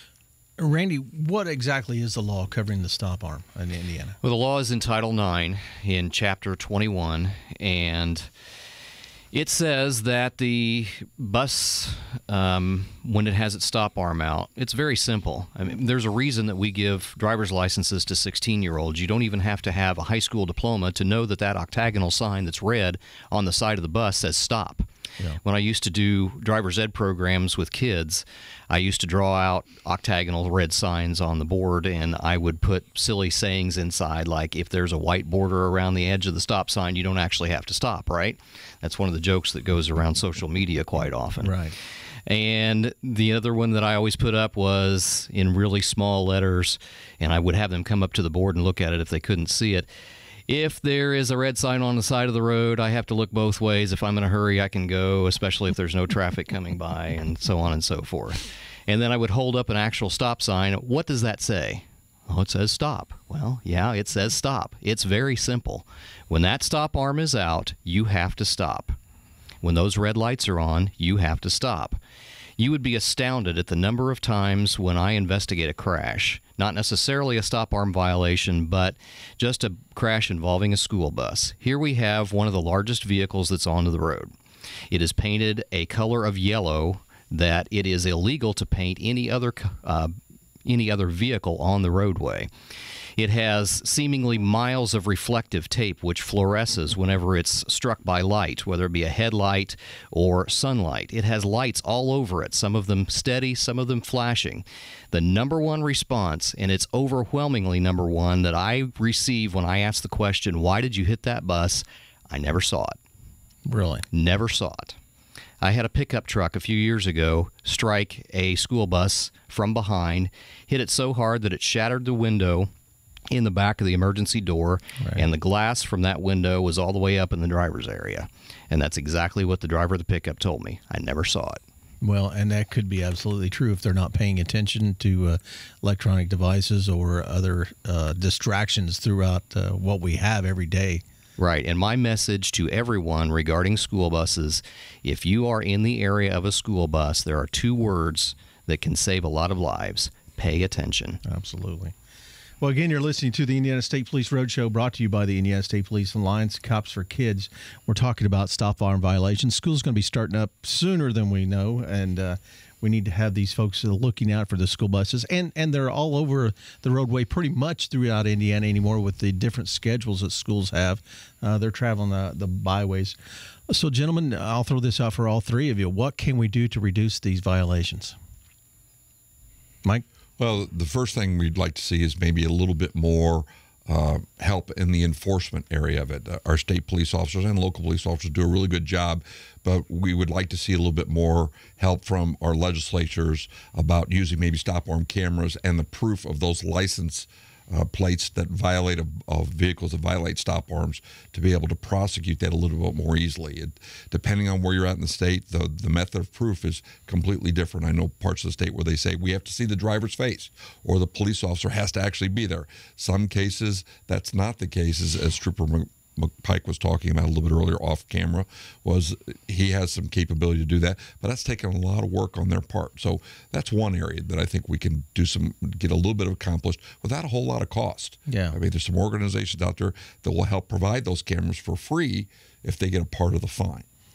Randy, what exactly is the law covering the stop arm in Indiana? Well, the law is in Title IX in Chapter 21, and it says that the bus, um, when it has its stop arm out, it's very simple. I mean, there's a reason that we give driver's licenses to 16 year olds. You don't even have to have a high school diploma to know that that octagonal sign that's red on the side of the bus says stop. Yeah. When I used to do driver's ed programs with kids, I used to draw out octagonal red signs on the board and I would put silly sayings inside, like if there's a white border around the edge of the stop sign, you don't actually have to stop, right? That's one of the jokes that goes around social media quite often. Right. And the other one that I always put up was in really small letters, and I would have them come up to the board and look at it if they couldn't see it if there is a red sign on the side of the road, I have to look both ways. If I'm in a hurry, I can go, especially if there's no traffic coming by, and so on and so forth. And then I would hold up an actual stop sign. What does that say? Oh, it says stop. Well, yeah, it says stop. It's very simple. When that stop arm is out, you have to stop. When those red lights are on, you have to stop. You would be astounded at the number of times when I investigate a crash not necessarily a stop arm violation, but just a crash involving a school bus. Here we have one of the largest vehicles that's onto the road. It is painted a color of yellow that it is illegal to paint any other uh, any other vehicle on the roadway. It has seemingly miles of reflective tape which fluoresces whenever it's struck by light, whether it be a headlight or sunlight. It has lights all over it, some of them steady, some of them flashing. The number one response, and it's overwhelmingly number one, that I receive when I ask the question, Why did you hit that bus? I never saw it. Really? Never saw it. I had a pickup truck a few years ago strike a school bus from behind, hit it so hard that it shattered the window in the back of the emergency door, right. and the glass from that window was all the way up in the driver's area. And that's exactly what the driver of the pickup told me. I never saw it. Well, and that could be absolutely true if they're not paying attention to uh, electronic devices or other uh, distractions throughout uh, what we have every day. Right. And my message to everyone regarding school buses if you are in the area of a school bus, there are two words that can save a lot of lives pay attention. Absolutely. Well, again, you're listening to the Indiana State Police Roadshow brought to you by the Indiana State Police Alliance Cops for Kids. We're talking about stop arm violations. School's going to be starting up sooner than we know, and uh, we need to have these folks looking out for the school buses. And, and they're all over the roadway pretty much throughout Indiana anymore with the different schedules that schools have. Uh, they're traveling the, the byways. So, gentlemen, I'll throw this out for all three of you. What can we do to reduce these violations? Mike? Well, the first thing we'd like to see is maybe a little bit more uh, help in the enforcement area of it. Uh, our state police officers and local police officers do a really good job, but we would like to see a little bit more help from our legislatures about using maybe stop arm cameras and the proof of those license uh, plates that violate of, vehicles that violate stop arms to be able to prosecute that a little bit more easily. It, depending on where you're at in the state, the the method of proof is completely different. I know parts of the state where they say we have to see the driver's face or the police officer has to actually be there. Some cases that's not the case, as, as Trooper Pike was talking about a little bit earlier off camera was he has some capability to do that, but that's taken a lot of work on their part. So that's one area that I think we can do some get a little bit of accomplished without a whole lot of cost. Yeah, I mean there's some organizations out there that will help provide those cameras for free if they get a part of the fine.